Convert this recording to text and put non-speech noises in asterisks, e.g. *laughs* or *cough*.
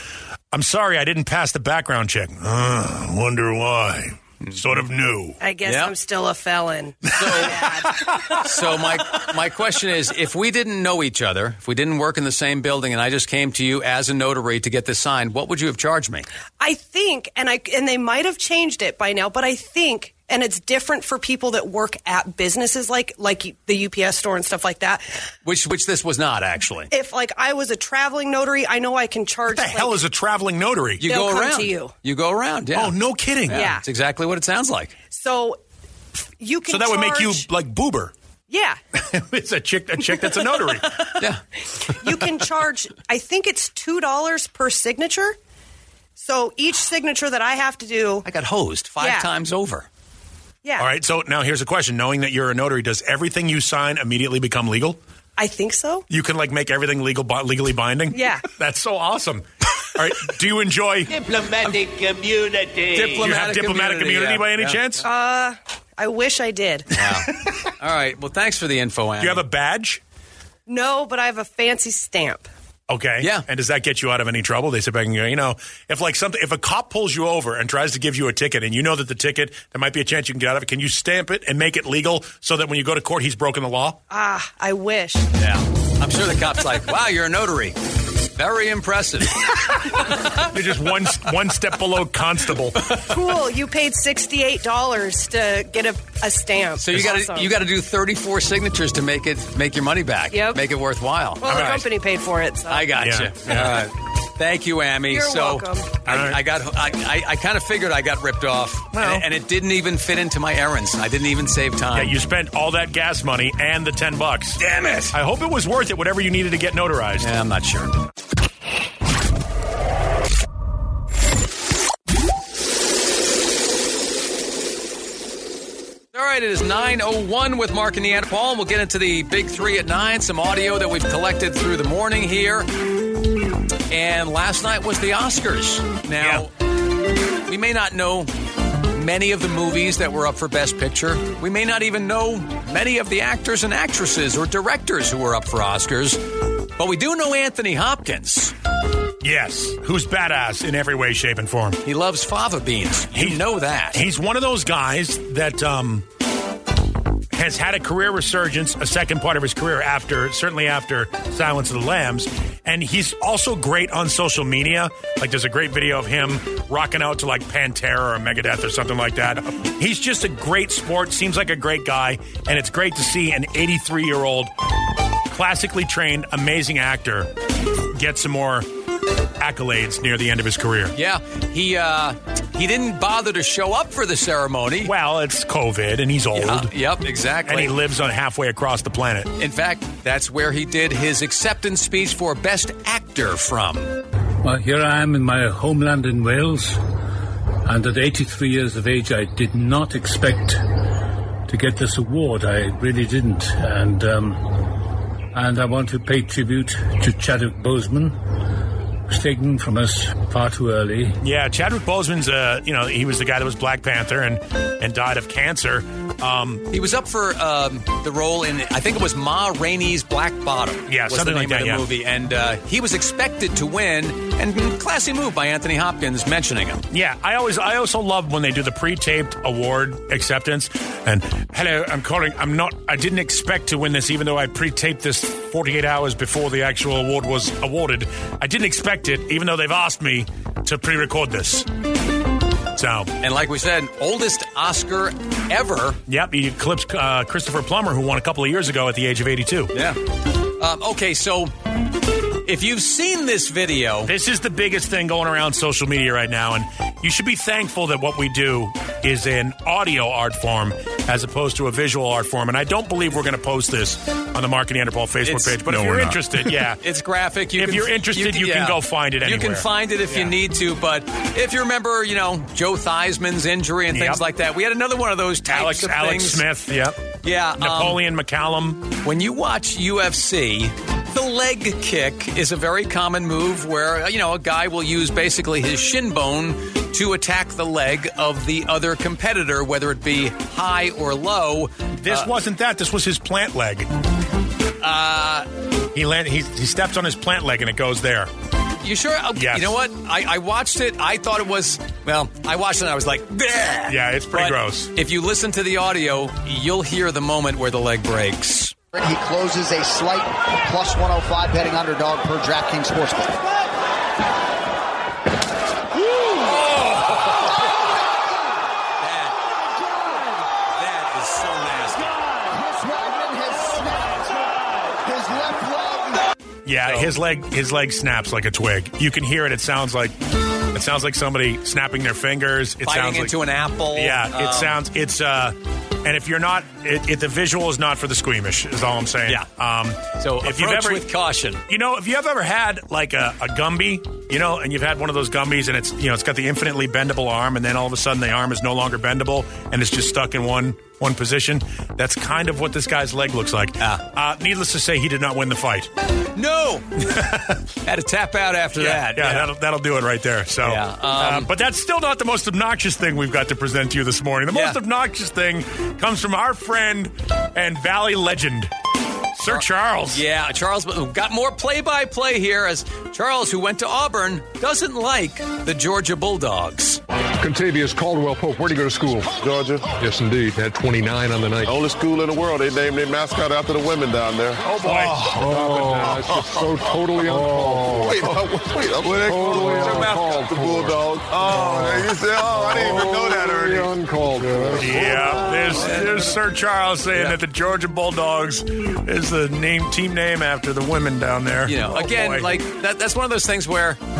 I'm sorry, I didn't pass the background check. Uh, wonder why. Hmm. Sort of new. I guess Yeah. I'm still a felon. *laughs* So my my question is, if we didn't know each other, if we didn't work in the same building, and I just came to you as a notary to get this signed, what would you have charged me? I think, and I and they might have changed it by now, but I think, and it's different for people that work at businesses like like the UPS store and stuff like that. Which which this was not actually. If like I was a traveling notary, I know I can charge. What the like- hell is a traveling notary? You They'll go come around. to you. go around. Yeah. oh, no kidding. Yeah. It's exactly what it sounds like. so? You can. So that would make you charge- like Boober. *laughs* Yeah, it's a chick, a chick that's a notary. Yeah. you can charge. I think it's two dollars per signature. So each signature that I have to do, I got hosed five Yeah. times over. yeah, All right. So now here's a question: Knowing that you're a notary, does everything you sign immediately become legal? I think so. *laughs* You can like make everything legal, bi- legally binding. Yeah. that's so awesome. All right. Do you enjoy Diplomatic community. Do you have diplomatic community, by any chance? Uh, I wish I did. All right. Well, thanks for the info, Annie. Do you have a badge? No, but I have a fancy stamp. Okay. Yeah. And does that get you out of any trouble? They sit back and go, you know, if like something, if a cop pulls you over and tries to give you a ticket, and you know that the ticket, there might be a chance you can get out of it. Can you stamp it and make it legal so that when you go to court, he's broken the law? Ah, I wish. Yeah. I'm sure the cop's like, wow, you're a notary. Very impressive. You're just one one step below constable. Cool. You paid sixty eight dollars to get a, a stamp. So you got to Awesome. you got to do 34 signatures to make it make your money back. Yep. Make it worthwhile. Well, the company paid for it. So. I got Yeah, you. yeah. All right. Thank you, Amy. You're so welcome. I, I got I, I, I kind of figured I got ripped off, Well. and, and it didn't even fit into my errands. I didn't even save Yeah, time. you spent all that gas money and the ten bucks. Damn it! I hope it was worth it. Whatever you needed to get notarized. Yeah, I'm not sure. All right, it is 9.01 with Mark and Neanderthal, and we'll get into the big three at 9, some audio that we've collected through the morning here. And last night was the Oscars. Now, we may not know many of the movies that were up for Best Picture. We may not even know many of the actors and actresses or directors who were up for Oscars. But we do know Anthony Hopkins. Yes, who's badass in every way, shape, and form. He loves fava beans. You know that. He's one of those guys that um, has had a career resurgence, a second part of his career after, certainly after Silence of the Lambs. And he's also great on social media. Like, there's a great video of him rocking out to like Pantera or Megadeth or something like that. He's just a great sport, seems like a great guy. And it's great to see an 83 year old, classically trained, amazing actor get some more accolades near the end of his career. Yeah, he uh, he didn't bother to show up for the ceremony. Well, it's COVID and he's old. Uh, yep, exactly. And he lives on halfway across the planet. In fact, that's where he did his acceptance speech for Best Actor from. Well, Uh, here I am in my homeland in Wales, and at 83 years of age, I did not expect to get this award. I really didn't, and um, and I want to pay tribute to Chadwick Boseman, who's taken from us far too early. Yeah, Chadwick Boseman's uh, you know, he was the guy that was Black Panther and and died of cancer. Um, He was up for um, the role in, I think it was Ma Rainey's Black Bottom. Yeah, was something the like name that, of the movie, yeah. and uh, he was expected to win. And classy move by Anthony Hopkins mentioning him. yeah, I always I also love when they do the pre-taped award acceptance and hello, I'm calling. I'm not I didn't expect to win this even though I pre-taped this 48 hours before the actual award was awarded. I didn't expect it even though they've asked me to pre-record this. So, And like we said, oldest Oscar ever. Yep, he eclipsed uh, Christopher Plummer, who won a couple of years ago at the age of 82. Yeah. Um, okay, so if you've seen this video, This is the biggest thing going around social media right now, and you should be thankful that what we do is an audio art form as opposed to a visual art form. And I don't believe we're going to post this on the Mark and Neanderthal Facebook It's- page, but No, if we're you're not. *laughs* interested, yeah. It's graphic. You If can, you're interested, you can go find it You can anywhere. find it if you Yeah. need to. But if you remember, you know Joe Theismann's injury and things Yep. like that, we had another one of those types Alex, of Alex things. Smith, yep. Yeah, um, Napoleon McCallum. When you watch UFC, the leg kick is a very common move where you know a guy will use basically his shin bone to attack the leg of the other competitor, whether it be high or low. This wasn't that. This was his plant leg. Uh, he, land, he he steps on his plant leg and it goes there. You sure? Okay, Yes. You know what? I, I watched it. I thought it was well. I watched it. and I was like, "Bleh." Yeah, it's pretty But gross. If you listen to the audio, you'll hear the moment where the leg breaks. He closes a slight plus 105 betting underdog per DraftKings Sportsbook. *laughs* That is so nasty. Yeah, his leg his leg snaps like a twig. You can hear it. It sounds like it sounds like somebody snapping their fingers. It Biting sounds into like, an apple. Yeah, it Um, sounds it's uh and if you're not it, it the visual is not for the squeamish, is all I'm saying. Yeah. Um So if approach you've ever with caution. you know, if you have ever had like a, a Gumby, You know, and you've had one of those gummies, and it's you know it's got the infinitely bendable arm, and then all of a sudden the arm is no longer bendable, and it's just stuck in one one position. That's kind of what this guy's leg looks like. Uh, needless to say, he did not win the fight. No, *laughs* had to tap out after yeah, that. yeah, that'll that'll do it right there. So, uh, um, but that's still not the most obnoxious thing we've got to present to you this morning. The most obnoxious thing comes from our friend and Valley legend, Sir Charles. Uh, Yeah, Charles but we've got more play-by-play here as Charles, who went to Auburn, doesn't like the Georgia Bulldogs. Contavious Caldwell Pope, where'd he go to school? Georgia. Yes, indeed. Had 29 on the night. Only school in the world. They named their mascot after the women down there. Oh, boy. Oh, it's just *laughs* so totally uncalled. Wait, uh, wait, uh, what they call what's your mascot? The Bulldogs. Oh, you say, oh, I didn't even know that, Ernie. Uncalled. Yeah, there's, there's Sir Charles saying that the Georgia Bulldogs is the name team name after the women down there. You know, Oh, again, boy. like that, that's one of those things where